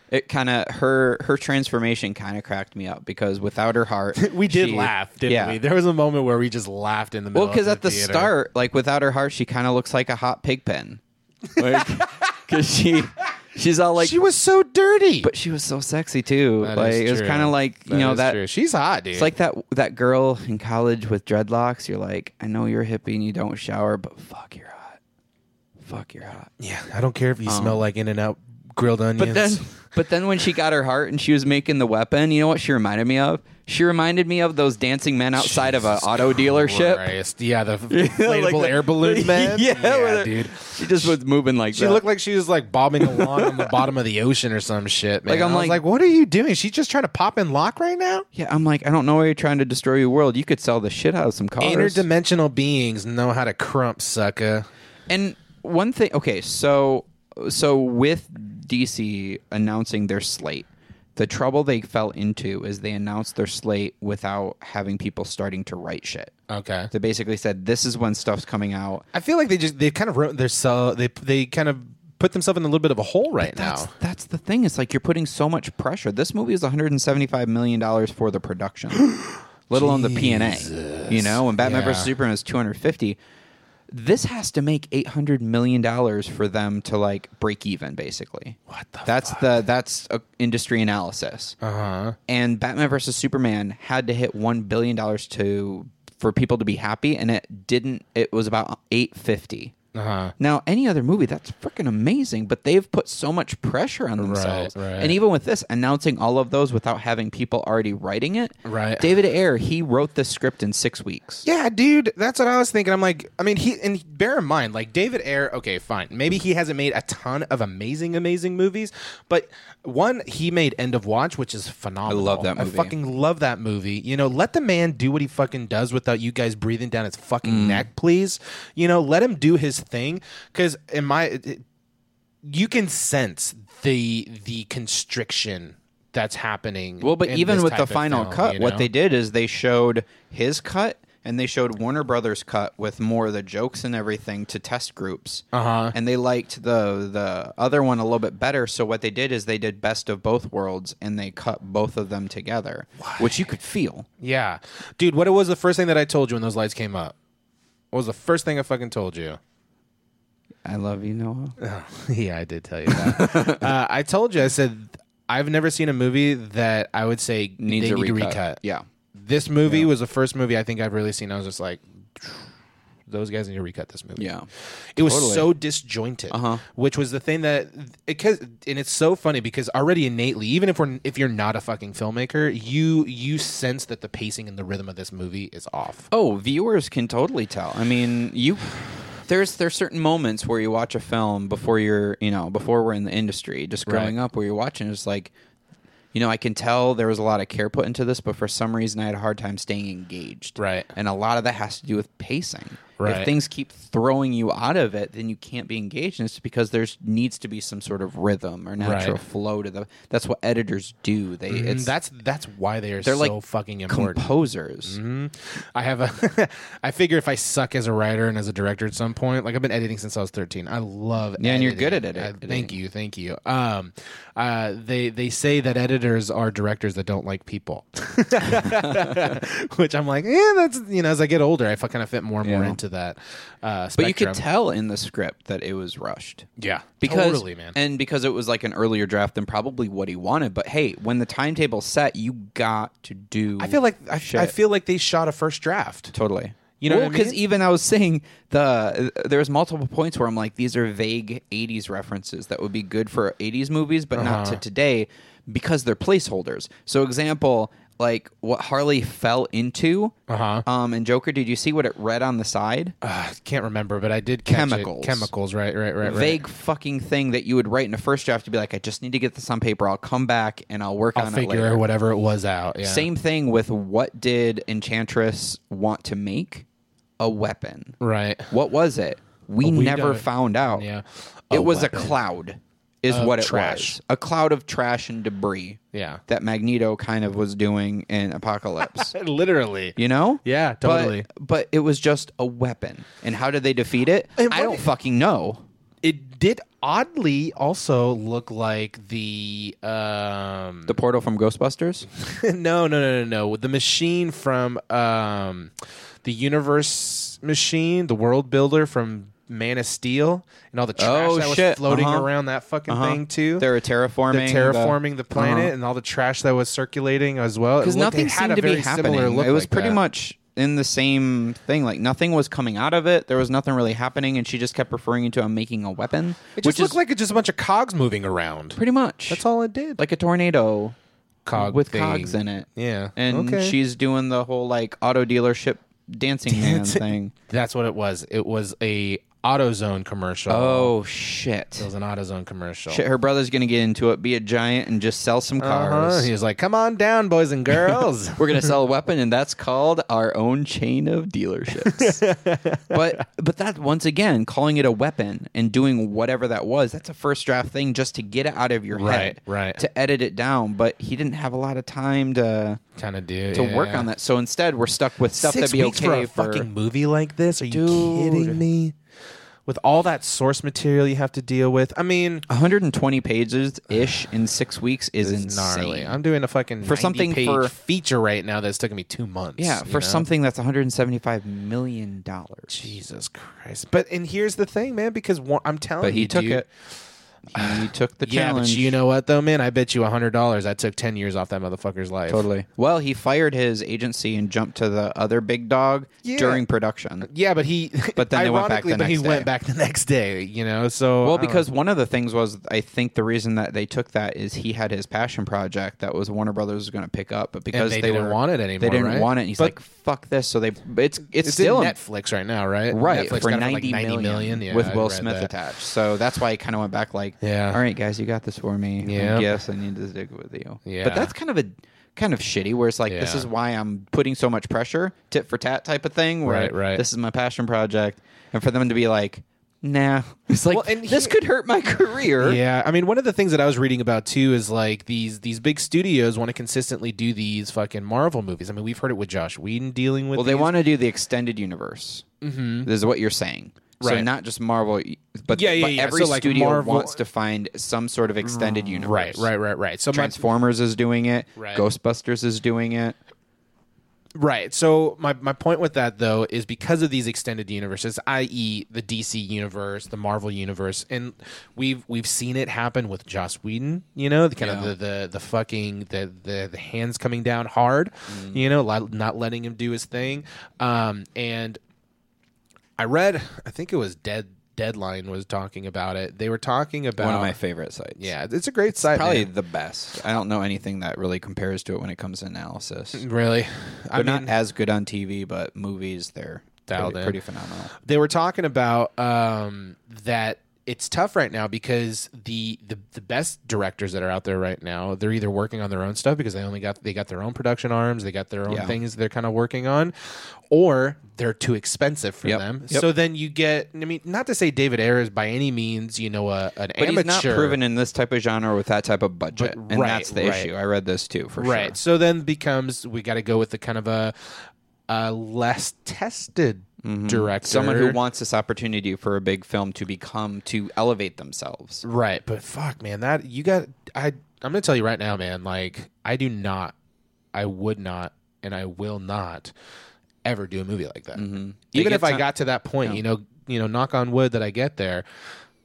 It kind of her her transformation kind of cracked me up because without her heart, she- yeah. There was a moment where we just laughed in the middle. Well, because at the start, like without her heart, she kind of looks like a hot pig pen. Because she she's all like, she was so dirty. but she was so sexy too. That like is it was true. kind of like you know is that true. she's hot, dude. It's like that that girl in college with dreadlocks. You're like, I know you're hippie and you don't shower, but fuck, you're hot. Fuck, you're hot. yeah, I don't care if you smell like In and Out grilled onions. um, But then, but then when she got her heart and she was making the weapon, you know what she reminded me of? She reminded me of those dancing men outside of an auto dealership. Christ. yeah, the Yeah, inflatable like the- air balloon man. Yeah, where they're- dude. She just was moving like She that. looked like she was like bobbing along on the bottom of the ocean or some shit. Man. Like, I'm I was like- like, what are you doing? She's just trying to pop in lock right now. yeah, I'm like, I don't know why you're trying to destroy your world. You could sell the shit out of some cars. Interdimensional beings know how to crump, sucker. And one thing, okay, so so with DC announcing their slate, the trouble they fell into is they announced their slate without having people starting to write shit. Okay. They basically said this is when stuff's coming out. I feel like they just they kind of wrote their so they they kind of put themselves in a little bit of a hole right That's now. that's the thing. It's like you're putting so much pressure. This movie is 175 million dollars for the production, let alone the P and A. You know, and Batman Yeah. vs Superman is 250. This has to make 800 million dollars for them to like break even, basically. What the That's the that's a industry analysis. Uh huh. And Batman vs Superman had to hit one billion dollars to for people to be happy, and it didn't. It was about 850. Uh huh. Now, any other movie, that's freaking amazing, but they've put so much pressure on themselves. right. And even with this, announcing all of those without having people already writing it, Right. David Ayer, he wrote this script in six weeks. Yeah, dude, that's what I was thinking. I'm like, I mean, he and bear in mind, like David Ayer. Okay, fine, maybe he hasn't made a ton of amazing, amazing movies, but one he made End of Watch, which is phenomenal. love that movie. I fucking love that movie. You know, let the man do what he fucking does without you guys breathing down his fucking Mm. neck, please. You know, let him do his thing. Because in my you can sense the the constriction that's happening. Well, but in even this with type the of final film, cut, you what know? they did is they showed his cut and they showed Warner Brothers cut with more of the jokes and everything to test groups. Uh-huh. And they liked the the other one a little bit better, so what they did is they did best of both worlds and they cut both of them together, which you could feel. Yeah, dude. What it was the first thing that I told you when those lights came up? What was the first thing I fucking told you? I love you, Noah. yeah, I did tell you that. uh, I told you. I said I've never seen a movie that I would say needs they a need to recut. recut. Yeah. This movie was the first movie I think I've really seen. I was just like, those guys need to recut this movie. Yeah. It was Totally. Uh-huh. so disjointed, which was the thing that because and it's so funny because already innately, even if we're if you're not a fucking filmmaker, you you sense that the pacing and the rhythm of this movie is off. Oh, viewers can totally tell. I mean, you there's there's certain moments where you watch a film before you're, you know, before we're in the industry, just growing Right. up where you're watching it's like you know, I can tell there was a lot of care put into this, but for some reason I had a hard time staying engaged. Right. And a lot of that has to do with pacing. Right. If things keep throwing you out of it, then you can't be engaged. And it's because there's needs to be some sort of rhythm or natural flow to the. That's what editors do. They it's And Mm-hmm. Mm, that's that's why they are They're so like fucking important. Mm-hmm. composers. I have a I figure if I suck as a writer and as a director at some point, like I've been editing since I was 13. I love Yeah, and you're editing. good at it- Uh, Thank editing. you, thank you. Um uh they they say that editors are directors that don't like people. Which I'm like, yeah, that's you know, as I get older, I kind of fit more and more Yeah. into that uh But you could spectrum. tell in the script that it was rushed. yeah. Because totally, man. and because it was like an earlier draft than probably what he wanted. But hey, when the timetable's set, you got to do. I feel like I, I shit. feel like they shot a first draft. totally. You know Well, what I mean? even I was saying the there was multiple points where I'm like, these are vague '80s references that would be good for '80s movies, but not Uh-huh. to today because they're placeholders. So, example, like what Harley fell into, Uh-huh. um, in Joker. Did you see what it read on the side? Uh, can't remember, but I did catch it. Chemicals. Chemicals, right, right, right, right. vague fucking thing that you would write in a first draft to be like, I just need to get this on paper. I'll come back and I'll work I'll on it figure later. whatever it was out. Yeah. Same thing with what did Enchantress want to make? A weapon. Right. What was it? We, we never don't- found out. Yeah. A It was a weapon. cloud, is what it trash. was. A cloud of trash and debris Yeah. that Magneto kind of was doing in Apocalypse. Literally. You know? Yeah, But- totally. But, it was just a weapon. And how did they defeat it? And I what don't it- fucking know. It did oddly also look like the um The portal from Ghostbusters? no no no no no the machine from um the universe machine the world builder from Man of Steel and all the trash Oh, that was shit. floating Uh-huh. around that fucking thing too. They're terraforming. Uh-huh. They're terraforming the, planet and all the trash that was circulating as well. because nothing had seemed a to be very happening. Similar look It was like pretty that. much in the same thing. Like nothing was coming out of it. There was nothing really happening, and she just kept referring to "I'm making a weapon," It which just is looked like it's just a bunch of cogs moving around. pretty much That's all it did. like a tornado Cog with thing. cogs in it. Yeah. and Okay. she's doing the whole like auto dealership dancing man thing. That's what it was. It was a AutoZone commercial. Oh shit! It was an AutoZone commercial. Shit, her brother's gonna get into it, be a giant, and just sell some cars. Uh-huh. He was like, "Come on down, boys and girls." We're gonna sell a weapon, and that's called our own chain of dealerships. but but that once again, calling it a weapon and doing whatever that was, that's a first draft thing just to get it out of your Right, head, right. To edit it down. But he didn't have a lot of time to kind of do to work on that, so instead we're stuck with stuff Six that'd be weeks okay for a fucking movie like this? Are you Dude. kidding me? with all that source material you have to deal with. I mean, 120 pages ish in six weeks is it's insane. gnarly. I'm doing a fucking For something 90-page for- feature right now that's taking me two months. Yeah, you for know? something that's 175 million dollars. Jesus Christ! But and here's the thing, man. Because one, I'm telling But you, he took dude, it. He took the Yeah, challenge. but you know what though, man? I bet you hundred dollars I took ten years off that motherfucker's life. Totally. Well, he fired his agency and jumped to the other big dog Yeah. Uh, during production. Yeah, but he. But then they went back ironically, the but he next went day. back the next day. You know, so Well, I don't because one of the things was, I think the reason that they took that is he had his passion project that was Warner Brothers was going to pick up, but because they were didn't want it they anymore, didn't right? want it. And he's But- like, "Fuck this!" So they, it's it's, it's still in Netflix right now, right? right Netflix for got it ninety like million 90 million. Yeah, with I Will read Smith that. attached. So that's why I kind of went back like, Yeah. all right, guys, you got this for me. Yeah. I guess I need to stick with you. Yeah. but that's kind of a kind of shitty where it's like this Yeah. is why I'm putting so much pressure, tit for tat type of thing. Where Right, right. This is my passion project, and for them to be like, nah, it's like Well, and this he- could hurt my career. Yeah, I mean, one of the things that I was reading about too is like these these big studios want to consistently do these fucking Marvel movies. I mean, we've heard it with Josh Whedon dealing with. Well, they these. want to do the extended universe. Mm-hmm. This is what you're saying. So Right. not just Marvel, but, Yeah, yeah, but yeah. every So, like, studio Marvel- wants to find some sort of extended universe. right, right, right, right. So my, Transformers is doing it. Right. Ghostbusters is doing it. Right. So my, my point with that though is because of these extended universes, i.e., the DC universe, the Marvel universe, and we've we've seen it happen with Joss Whedon. You know, the kind Yeah. of the, the the fucking the, the the hands coming down hard. Mm. You know, li- not letting him do his thing. Um, and I read, I think it was Dead Deadline was talking about it. They were talking about One of my favorite sites. Uh, yeah, it's a great site. Probably man. the best. I don't know anything that really compares to it when it comes to analysis. They're really. Mm-hmm. I mean, not as good on TV, but movies they're Dialed pretty, in. pretty phenomenal. they were talking about um, that it's tough right now because the, the the best directors that are out there right now they're either working on their own stuff because they only got they got their own production arms they got their own Yeah. things they're kind of working on or they're too expensive for Yep. them Yep. so then you get i mean not to say david ayer is by any means you know a, an But amateur he's not proven in this type of genre with that type of budget, But- and right, that's the right. issue. I read this too for right so then becomes we got to go with the kind of a, a less tested director sure. Mm-hmm. Someone who wants this opportunity for a big film to become to elevate themselves. Right, but fuck, man, that you got. I I'm gonna tell you right now, man. Like, I do not, I would not, and I will not ever do a movie like that. Mm-hmm. They Even get if I some- got to that point, you know, you know, knock on wood that I get there.